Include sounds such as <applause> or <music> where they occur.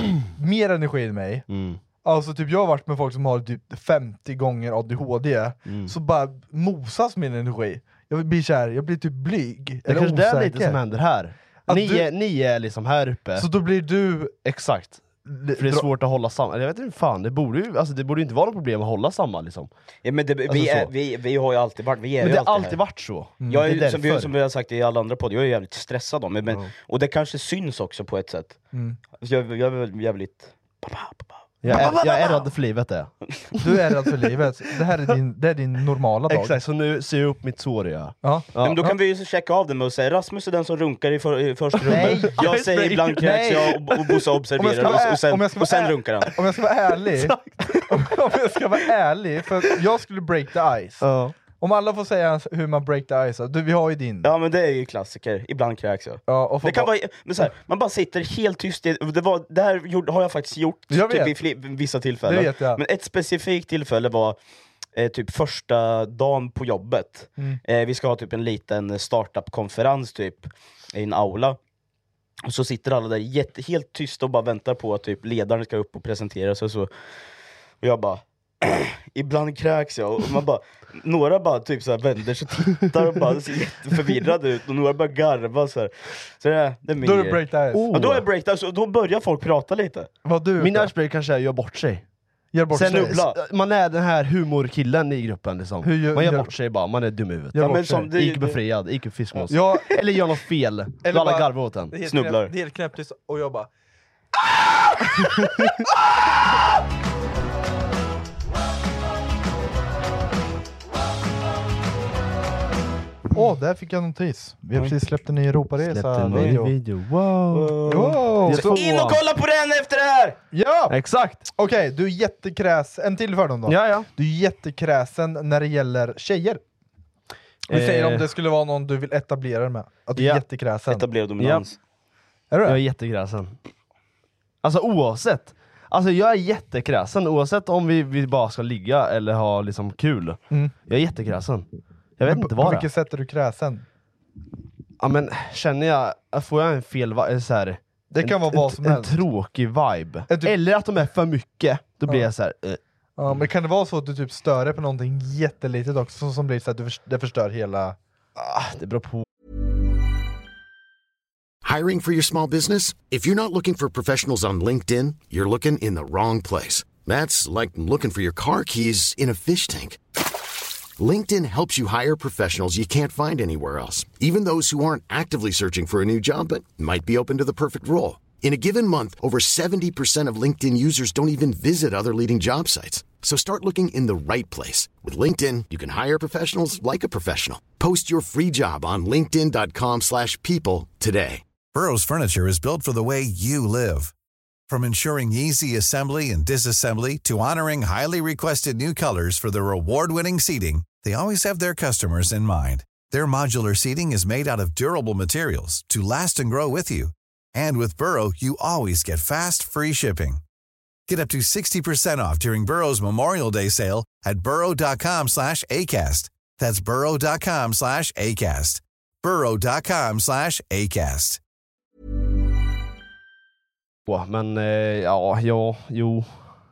mer energi än mig, Mm. alltså typ jag har varit med folk som har typ 50 gånger ADHD, Mm. så bara mosas min energi. Jag blir såhär, jag blir typ blyg, Det eller kanske det är lite osäker. som händer här. Att Ni, du- är, ni är liksom här uppe. Så då blir du... Exakt. För det är svårt att hålla samman. Jag vet inte fan, det borde ju alltså, det borde ju inte vara något problem att hålla samman liksom. Ja, men det, vi, Alltså, är, så. vi, vi har ju alltid varit, vi är Men ju det har alltid, alltid här. varit så. Mm. Jag är, Det är som, vi, därför. som vi har sagt i alla andra poddar, jag är jävligt stressad av mig. Men, Och det kanske syns också på ett sätt. Alltså, Mm. Jag, jag är väl jävligt... Jag är, jag är rädd för livet det. Du är rädd för livet, det här är din, det är din normala dag. Exakt, så nu ser jag upp mitt sår ja. Ja. men då kan vi ju så checka av det med att säga Rasmus är den som runkar i, för, i första rummet. Jag säger ibland kräks Nej. jag och, och Bosse Om jag ska observerar vara och, och, sen, ä- om jag ska och sen vara ä- runkar han. Om jag ska vara ärlig, <laughs> om jag ska vara ärlig, för jag skulle break the ice. Om alla får säga hur man break the ice, du, vi har ju din. Ja men det är ju klassiker, ibland kräks jag. Ja, och får Det kan bara- vara, men så här, man bara sitter helt tyst, i- det, var, det här gjorde, har jag faktiskt gjort Jag typ vet. i fli- vissa tillfällen. Det vet jag. Men ett specifikt tillfälle var eh, typ första dagen på jobbet. Mm. Eh, vi ska ha typ en liten startup-konferens typ, i en aula. Och så sitter alla där jätte, helt tysta och bara väntar på att typ, ledaren ska upp och presentera sig. Så, och jag bara <clears throat> Ibland kräks jag och man bara, några bara typ så här vänder sig och tittar och bara ser jätteförvirrade ut och några börjar garva så här. Så det, är- det är min Då är det grej. break the ice. Oh. Ja, då är det breakdown, så då börjar folk prata lite. Vad du Min icebreaker kanske är gör bort sig. Gör bort Sen, sig. s- man är den här humorkillen i gruppen liksom. Hur gör- man gör gör- bort sig bara, man är dum i huvudet. Gör Ja, bort men sig. som det- IQ-befriad, IQ-fiskmås. Ja. Eller gör något fel, då alla garvar åt en. Helt, helt knäpptyst, och jag bara... Åh, oh, där fick jag notis. Vi har precis släppt en ny Släppte en Europaresa ny video. Wow! wow. Så in och kolla på den efter det här! Ja! Exakt! Okej, du är jättekräs. En till fördom då. Ja, ja. Du är jättekräsen när det gäller tjejer. Vi Eh. säger om det skulle vara någon du vill etablera dig med. Att du Ja. är jättekräsen. Etablera dominans. Är du Jag är det? jättekräsen. Alltså oavsett. Alltså jag är jättekräsen oavsett om vi, vi bara ska ligga eller ha liksom kul. Mm. Jag är jättekräsen. Jag vet Men inte på, på vad det är. vilket sätt är du kräsen? Ja men känner jag, får jag en fel vi- eller så här, Det kan en, vara vad en- som En helst. tråkig vibe. Är typ- du- Eller att de är för mycket, då blir jag så här. eh. Ja, men kan det vara så att du typ stör dig på någonting jättelitet också, som, som blir så att du förs- det förstör hela... ah, det beror på. Hiring for your small business? If you're not looking for professionals on LinkedIn, you're looking in the wrong place. That's like looking for your car keys in a fish tank. LinkedIn helps you hire professionals you can't find anywhere else, even those who aren't actively searching for a new job but might be open to the perfect role. In a given month, over 70% of LinkedIn users don't even visit other leading job sites. So start looking in the right place. With LinkedIn, you can hire professionals like a professional. Post your free job on linkedin.com/people slash people today. Burrow's furniture is built for the way you live. From ensuring easy assembly and disassembly to honoring highly requested new colors for their award-winning seating, they always have their customers in mind. Their modular seating is made out of durable materials to last and grow with you. And with Burrow, you always get fast, free shipping. Get up to 60% off during Burrow's Memorial Day sale at burrow.com slash ACAST. That's burrow.com slash ACAST. burrow.com slash ACAST. Åh, Men eh, ja, ja, jo.